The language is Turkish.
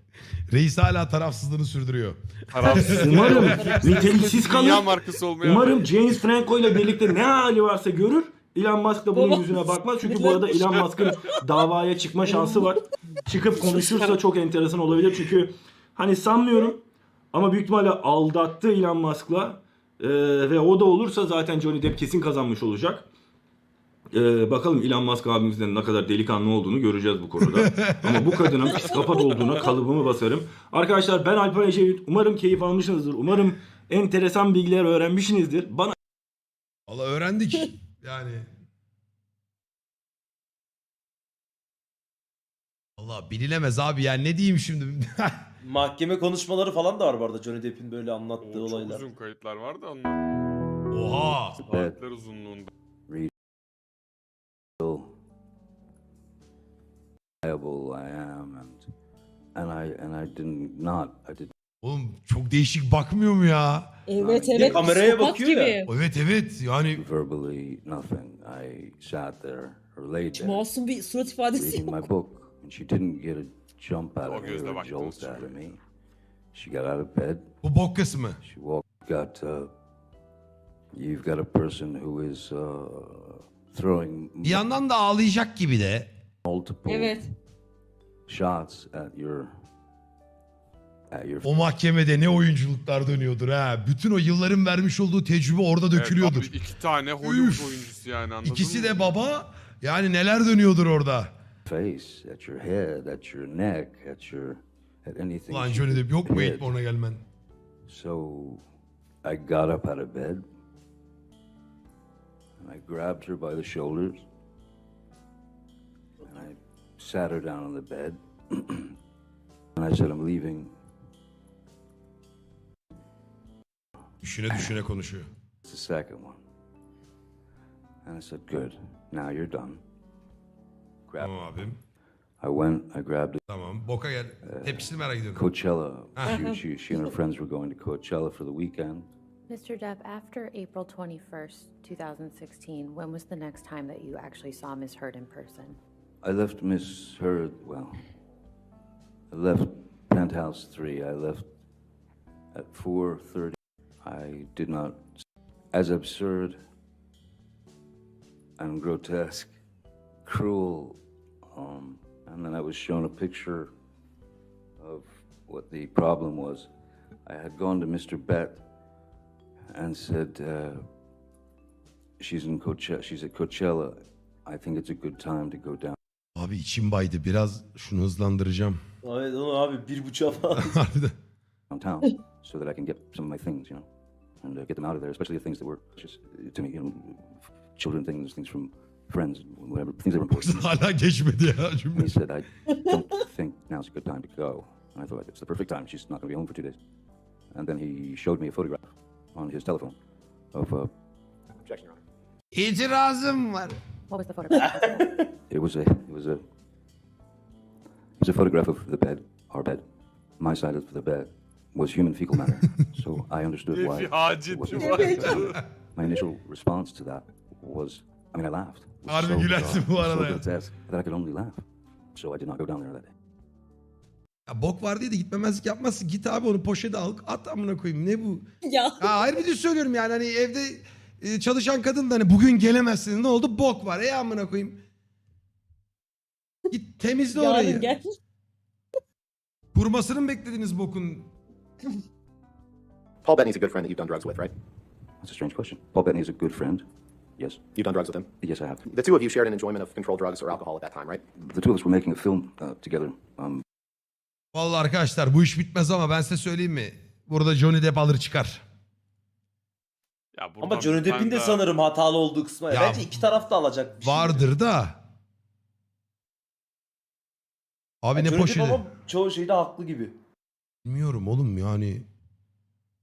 Reis hala tarafsızlığını sürdürüyor. Tarafsız. umarım niteliksiz Dünya kalır. markası olmayan. Umarım James Franco ile birlikte ne hali varsa görür. Elon Musk da bunun yüzüne bakmaz. Çünkü bu arada Elon Musk'ın davaya çıkma şansı var. Çıkıp konuşursa çok enteresan olabilir. Çünkü hani sanmıyorum ama büyük ihtimalle aldattı Elon Musk'la. Ee, ve o da olursa zaten Johnny Depp kesin kazanmış olacak. Ee, bakalım Elon Musk abimizden ne kadar delikanlı olduğunu göreceğiz bu konuda. Ama bu kadının psikopat olduğuna kalıbımı basarım. Arkadaşlar ben Alper Ecevit. Umarım keyif almışsınızdır. Umarım enteresan bilgiler öğrenmişsinizdir. Bana Valla öğrendik. Yani. Allah bilinemez abi yani ne diyeyim şimdi. Mahkeme konuşmaları falan da var bu arada Johnny Depp'in böyle anlattığı Oo, çok olaylar. uzun kayıtlar var da onlar. Oha. Saatler uzunluğunda. Reliable I am and and I and I did not I did Oğlum çok değişik bakmıyor mu ya? Evet evet. kameraya psikopat bakıyor ya. gibi. Evet evet yani verbally nothing. I sat there or laid there Masum bir surat ifadesi reading yok. my book and she didn't get a jump out of me or a jolt out of me. She got out of bed. bu bok kısmı. She walked got uh, you've got a person who is uh, throwing Bir yandan da ağlayacak gibi de. multiple Evet. shots at your at your O mahkemede ne oyunculuklar dönüyordur ha. Bütün o yılların vermiş olduğu tecrübe orada dökülüyordur. Evet, abi iki tane Hollywood Üf. oyuncusu yani anladın İkisi mı? de baba. Yani neler dönüyordur orada. face, at your head, at your neck, at your at anything. Ulan she Johnny could Depp yok mu hit. Eightborn'a gelmen? So I got up out of bed and I grabbed her by the shoulders and I sat her down on the bed and I said, I'm leaving. Düşüne düşüne konuşuyor. It's the second one. And I said, Good. Now you're done. Grab. Tamam abim. I went, I grabbed a Tamam. Boka gel. Uh, Tepkisini merak ediyorum. Coachella. She, she, she and her friends were going to Coachella for the weekend. Mr. Depp, after April 21st, 2016, when was the next time that you actually saw Miss Heard in person? I left Miss Heard, well, I left Penthouse 3. I left at 4.30. I did not, as absurd and grotesque, cruel, um, and then I was shown a picture of what the problem was. I had gone to Mr. Bett and said, uh, she's in Coachella, she's at Coachella. I think it's a good time to go down. Abi içim baydı. Biraz şunu hızlandıracağım. Evet onu abi bir buçuğa falan. Harbiden. downtown so that I can get some of my things, you know, and uh, get them out of there, especially the things that were precious to me, you know, children things, things from friends, whatever, things that were important. Hala geçmedi ya and cümle. he said, I don't think now's a good time to go. And I thought, it's the perfect time. She's not going to be home for two days. And then he showed me a photograph on his telephone of, uh, Objection, Your Honor. İtirazım var. What was the photograph? it was a, it was a, it was a photograph of the bed, our bed. My side of the bed was human fecal matter. so I understood why. It wasn't var. My initial response to that was, I mean, I laughed. It was Harbi gülersin bizarre, bu it was so grotesque that I could only laugh. So I did not go down there that day. Ya bok var diye de gitmemezlik yapmazsın. Git abi onu poşete al. At amına koyayım. Ne bu? Ya. Ya hayır bir de söylüyorum yani hani evde e, çalışan kadın da hani bugün gelemezsin. Ne oldu? Bok var. E amına koyayım. Git temizle Yarın orayı. gel. Kurmasını mı beklediniz bokun? Paul Bettany's a good friend that you've done drugs with, right? That's a strange question. Paul Bettany is a good friend. Yes. You've done drugs with him. Yes, I have. The two of you shared an enjoyment of controlled drugs or alcohol at that time, right? The two of us were making a film uh, together. Um, Vallahi arkadaşlar bu iş bitmez ama ben size söyleyeyim mi? Burada Johnny Depp alır çıkar. Ya buradan Ama Johnny bir Depp'in de daha- sanırım hatalı olduğu kısmı. Ya- Bence iki taraf da alacak bir şey. Vardır da. Abi ne Johnny Depp poşeti? ama çoğu şeyde haklı gibi. Bilmiyorum oğlum yani.